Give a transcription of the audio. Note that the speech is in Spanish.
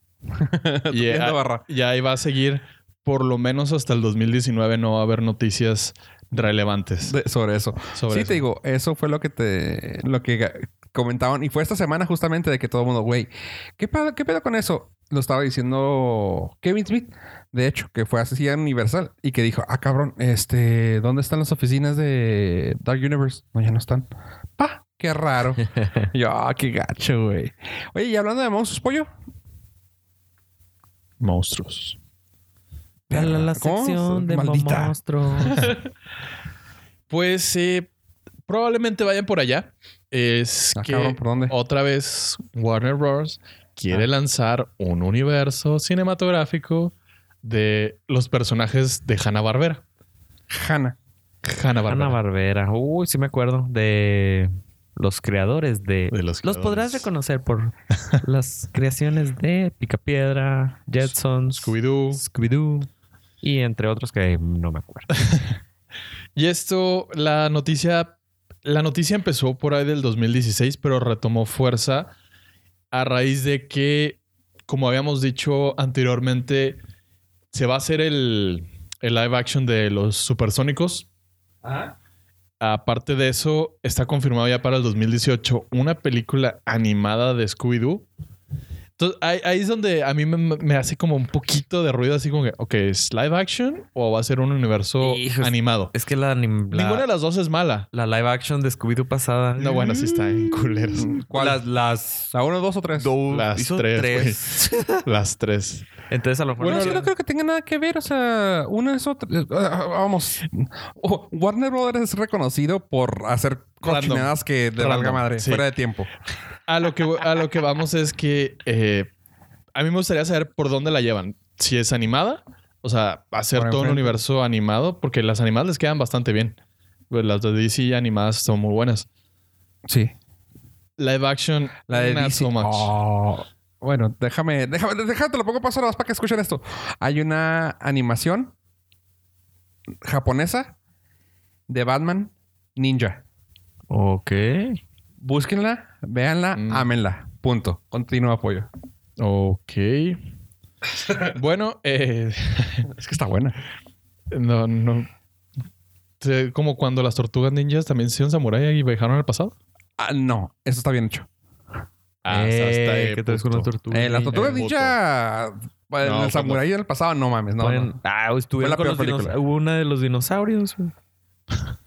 y, eh, Viendo barra. y ahí va a seguir, por lo menos hasta el 2019 no va a haber noticias relevantes. de- sobre eso. sobre sí, eso. te digo, eso fue lo que te lo que ga- comentaban. Y fue esta semana justamente de que todo el mundo, güey, ¿qué pedo, qué pedo con eso? lo estaba diciendo Kevin Smith, de hecho, que fue así a Universal y que dijo, ah, cabrón, este, ¿dónde están las oficinas de Dark Universe? No, ya no están. Pa, qué raro. Y yo, ah, qué gacho, güey. Oye, y hablando de monstruos, pollo. Monstruos. La, la, la ¿Cómo? sección de Maldita. monstruos. Pues eh, probablemente vayan por allá. Es Ah, que cabrón, ¿por Ah. dónde? otra vez Warner Bros. quiere lanzar un universo cinematográfico de los personajes de Hanna Barbera. Hanna. Hanna Ana Barbera. Barbera. Uy, sí me acuerdo de los creadores de. De los Los podrás creadores. reconocer por las creaciones de Picapiedra, Jetsons, Scooby-Doo. Scooby-Doo y entre otros que no me acuerdo. Y esto, la noticia, la noticia empezó por ahí del 2016, pero retomó fuerza a raíz de que, como habíamos dicho anteriormente, se va a hacer el, el live action de los supersónicos. Ah. Aparte de eso, está confirmado ya para el 2018 una película animada de Scooby-Doo. Entonces, ahí, ahí es donde a mí me, me hace como un poquito de ruido, así como que, ok, ¿es live action o va a ser un universo Hijos. animado? Es que la, anim- la- Ninguna de las dos es mala. la live action de Scooby-Doo pasada. No, bueno, sí está en culeros. ¿Cuál? Las, las ¿La uno, dos o tres? Las hizo tres, tres. Las tres. Entonces a lo mejor Bueno, Bueno, es que la- no creo que tenga nada que ver, o sea, una es otra. eh, ah, Vamos, Oh, Warner Brothers es reconocido por hacer Random. cochinadas que de Random, valga madre, sí. fuera de tiempo. A lo que, a lo que vamos es que eh, a mí me gustaría saber por dónde la llevan. Si es animada, o sea, hacer Por todo un enfrente. universo animado, porque las animadas les quedan bastante bien. Pues Las de DC animadas son muy buenas. Sí. Live action, La de not DC. so much. Oh, Bueno, déjame, déjame, déjate, lo pongo paso a para que escuchen esto. Hay una animación japonesa de Batman Ninja. Ok. Búsquenla, véanla, Mm. ámenla. Punto. Continúa apoyo. Ok. bueno, eh, Es que está buena. no, no. Se- Como cuando las tortugas ninjas también hicieron samurái y viajaron al pasado. Ah, no, eso está bien hecho. Ah, o Eh, sea, hasta ahí, ¿Qué tal es con la punto. tortuga? Eh, las ninja? tortugas el voto. ninja. eh, No, el samurái del pasado, no mames, no. Ponen- no. Ah, estuvieron Fue la con peor los dinos- película. Hubo una de los dinosaurios. güey.